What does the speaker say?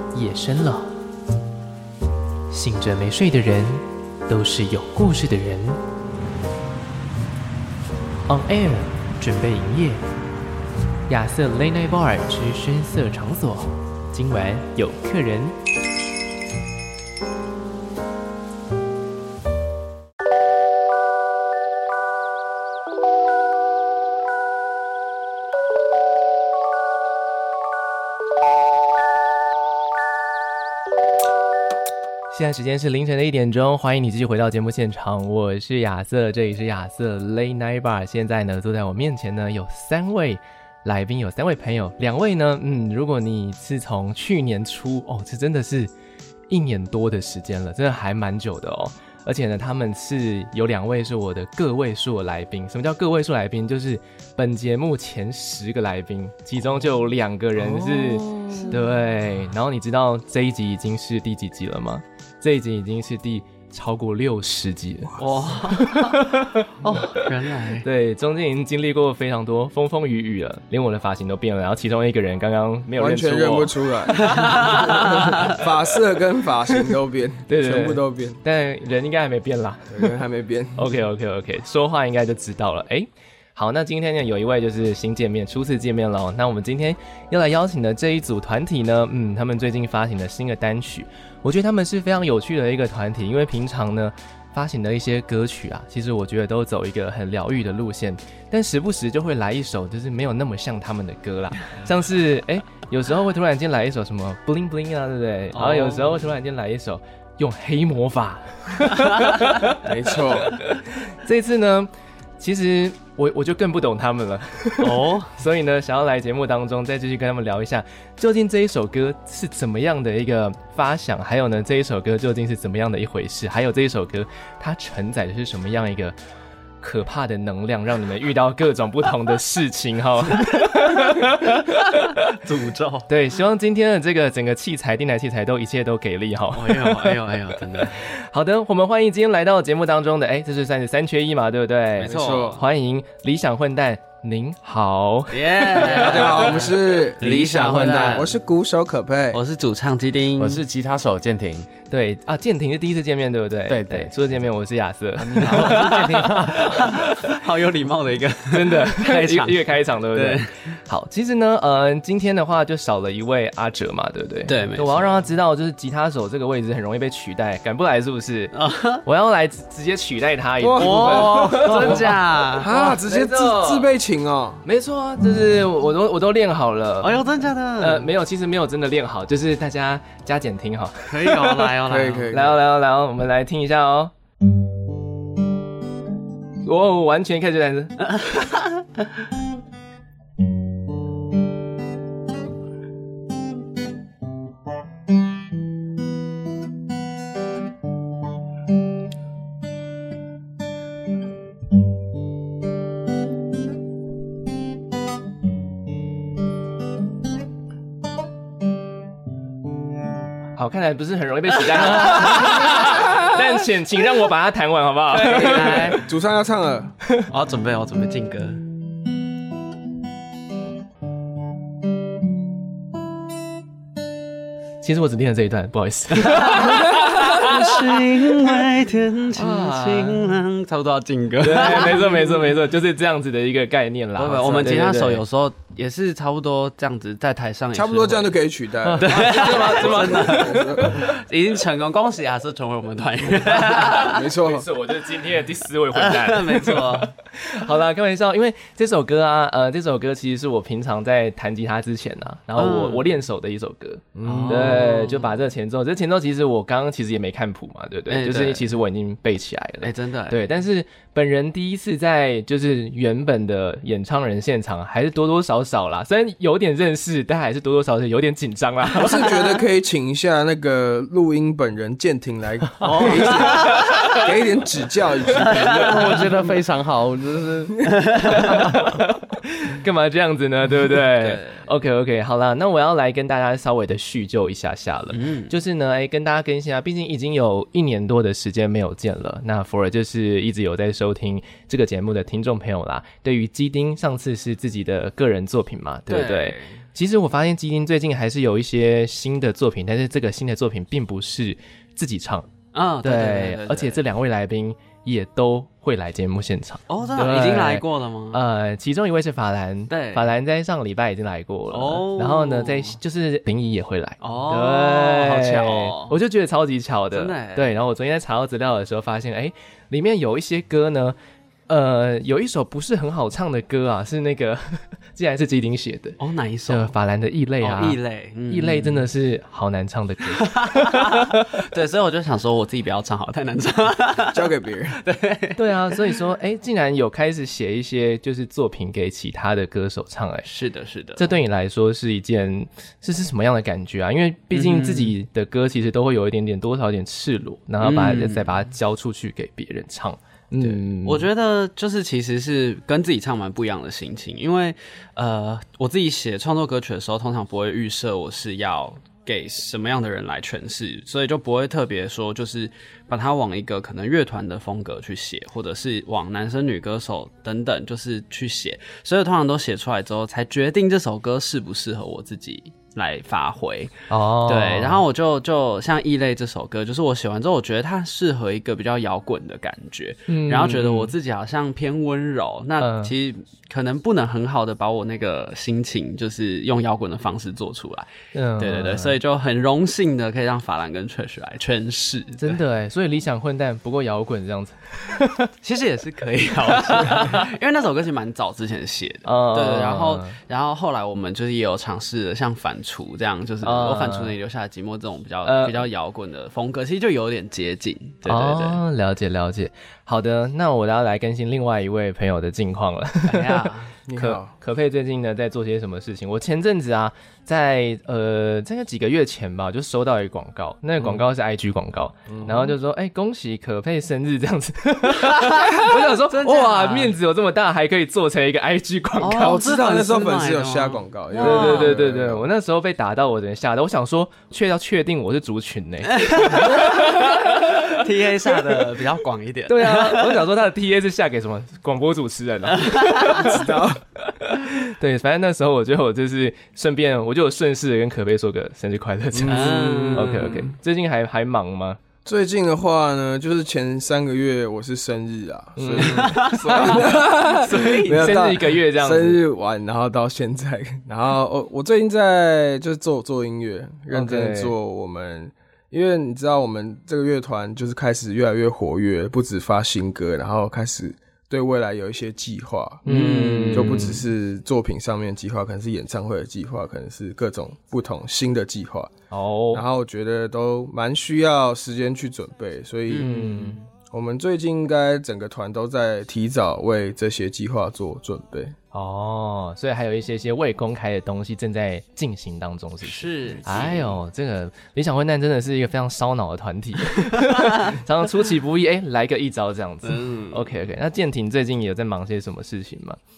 夜深了。醒着没睡的人，都是有故事的人。On Air 准备营业，亚瑟 Late Night Bar 之深色场所，今晚有客人。现在时间是凌晨的一点钟，欢迎你继续回到节目现场，我是亚瑟，这里是亚瑟 Late Night Bar。现在呢，坐在我面前呢有三位来宾，有三位朋友，两位呢，嗯，如果你是从去年初哦，这真的是一年多的时间了，真的还蛮久的哦。而且呢，他们是有两位是我的个位数的来宾。什么叫个位数来宾？就是本节目前十个来宾，其中就有两个人是、对，然后你知道这一集已经是第几集了吗？这一集已经是第超过六十集了。哇 哦，原来对，中间已经经历过非常多风风雨雨了，连我的发型都变了。然后其中一个人刚刚没有完认出全认我不，出来， 发色跟发型都变，对对对全部都变，但人应该还没变啦。对人还没变。 OK OK OK，说话应该就知道了。哎，好，那今天呢有一位就是新见面，初次见面喽。那我们今天要来邀请的这一组团体呢，嗯，他们最近发行的新的单曲，我觉得他们是非常有趣的一个团体，因为平常呢。发行的一些歌曲啊，其实我觉得都走一个很疗愈的路线，但时不时就会来一首就是没有那么像他们的歌啦，像是哎、有时候会突然间来一首什么 bling bling 啊，对不对？然后有时候会突然间来一首用黑魔法，没 错，这次呢，其实我我就更不懂他们了，哦， 所以呢，想要来节目当中再继续跟他们聊一下，究竟这一首歌是怎么样的一个发想，还有呢，这一首歌究竟是怎么样的一回事，还有这一首歌它承载的是什么样一个。可怕的能量让你们遇到各种不同的事情 哈。诅咒。对，希望今天的这个整个器材、电台器材都一切都给力哈。哎呦哎呦哎呦，真的，好的，我们欢迎今天来到节目当中的，哎，这是算是三缺一嘛，对不对？ 没没错错，欢迎理想混蛋，您好。耶！大家好，我们是理想混蛋我是鼓手可佩，哦我是主唱基丁，我是吉他手建廷，嗯对啊，建廷是第一次见面，对不对？对对啊初次见面我是亚瑟，好有礼貌的一个， 真 的开场越开场，对不对？对好，其实呢，嗯、今天的话就少了一位阿哲嘛，对不对？对没错我要让他知道，就是吉他手这个位置很容易被取代，赶不来是不 是？我要来直直接取代他一部分。哦，真 假？啊，直接没自错自备琴哦，没错啊，就是我我都我都练好了。哎呦，真假呃，的？没有，其实没有真的练好，就是大家加减听哈。可以哦，来哦，可以可以。以，来哦，来哦，来哦，我们来听一下哦。我完全开始单身。好，看来不是很容易被取代 哦。但请请让我把它弹完好不好？来，主唱要唱了，我要准备，我要准备 进歌。其实我只练了这一段，不好意思。是因为啊天气晴朗，差不多要啊进歌。对，没错，没错，没错，就是这样子的一个概念啦。不不，我们吉他手有对时候也是差不多这样子，在台上也是差不多这样会就可以取代 了。 已经成功，恭喜亚瑟成为我们团员。没错对对，是我就是今天的第四位混蛋。 没错，好啦，开玩笑，因为这首歌啊，呃，这首歌其实是我平常在弹吉他之前啊，然后我、嗯我练手的一首歌，嗯哦对，就把这个前奏，这前奏其实我刚刚其实也没看谱嘛，对不对？哎就是对其实我已经背起来了哎，。真的，对，但是本人第一次在就是原本的演唱人现场，还是多多少少啦，虽然有点认识，但还是多多少少有点紧张啦。我是觉得可以请一下那个录音本人建廷来给一哦 点 给一点指教一下。我觉得非常好，我就是干嘛这样子 呢？对不对对 o k OK，好啦，那我要来跟大家稍微的叙旧一下下了。嗯，就是呢，哎，跟大家更新啊，毕竟已经有一年多的时间没有见了。那福尔就是一直有在收听这个节目的听众朋友啦。对于基丁，上次是自己的个人作品嘛，对不对？其实我发现基丁最近还是有一些新的作品，但是这个新的作品并不是自己唱，啊，对对对，而且这两位来宾也都会来节目现场。哦，真的已经来过了吗？呃，其中一位是法兰，对法兰在上个礼拜已经来过了，哦然后呢，在就是林怡也会来，哦对，好巧哦我就觉得超级巧的，真的耶对，然后我昨天在查到资料的时候，发现哎，里面有一些歌呢，呃，有一首不是很好唱的歌啊，是那个竟然是吉丁写的，哦，哪一首？是法兰的《异类》啊，哦异。类，嗯异类真的是好难唱 的歌，对，所以我就想说，我自己不要唱好了，太 难唱。交给别人。对啊，所以说，哎，竟然有开始写一些就是作品给其他的歌手唱，哎，是的，是的，这对你来说是一件这是什么样的感觉啊？因为毕竟嗯自己的歌其实都会有一点点多少有点赤裸，然后把它嗯再把它交出去给别人唱。嗯，我觉得就是其实是跟自己唱蛮不一样的心情，因为呃，我自己写创作歌曲的时候，通常不会预设我是要给什么样的人来诠释，所以就不会特别说就是把它往一个可能乐团的风格去写，或者是往男生女歌手等等就是去写，所以通常都写出来之后才决定这首歌适不适合我自己来发挥。哦，对，然后我就就像《异类》这首歌，就是我写完之后，我觉得它适合一个比较摇滚的感觉，嗯然后觉得我自己好像偏温柔，那嗯其实可能不能很好的把我那个心情，就是用摇滚的方式做出来。嗯对对对，以所以就很荣幸的可以让法兰跟 Trish 来诠释，真的哎，所以理想混蛋不过摇滚这样子。其实也是可以好吃的， 因为那首歌其实蛮早之前写的。哦对，然后，然后后来我们就是也有尝试了像反刍这样，就是嗯我反刍你留下的寂寞这种比较、呃比较摇滚的风格，其实就有点接近。对对对，哦，了解了解。好的，那我要来更新另外一位朋友的近况了。哎 呀，你可好，可佩最近呢在做些什么事情？我前阵子啊，在呃大概几个月前吧，就收到一个广告，那个嗯广告是 IG 广告，然后就说哎、恭喜可佩生日这样 子。我想说真假哇面子有这么大，还可以做成一个 IG 广告。哦我知道那时候粉丝有下广告，对对对对对对，有我那时候被打到，我有点吓到。我想说，确要确定我是族群呢、 T A 下的比较广一点。对啊，我想说他的 T A 是下给什么广播主持人啊？知道。 对，反正那时候我觉得我就是顺便，我就有顺势地跟可悲说个生日快乐这样子。 嗯 OK OK，最近还还忙吗？最近的话呢，就是前三个月我是生日啊，所以所 以没有嗯生到日一个月这样生子。日完，然后到现在， 然后我我最近在就是做做音乐，认真的 OK 做我们。因为你知道，我们这个乐团就是开始越来越活跃，不止发新歌，然后开始对未来有一些计划，嗯就不只是作品上面的计划，可能是演唱会的计划，可能是各种不同新的计划。然哦，后我觉得都蛮需要时间去准备，所以嗯，我们最近应该整个团都在提早为这些计划做准备。哦，所以还有一些些未公开的东西正在进行当中，是不是？是，哎呦，这个理想混蛋真的是一个非常烧脑的团体， 常常出其不意，哎、来个一招这样子。嗯， OK OK，那建廷最近有在忙些什么事情吗？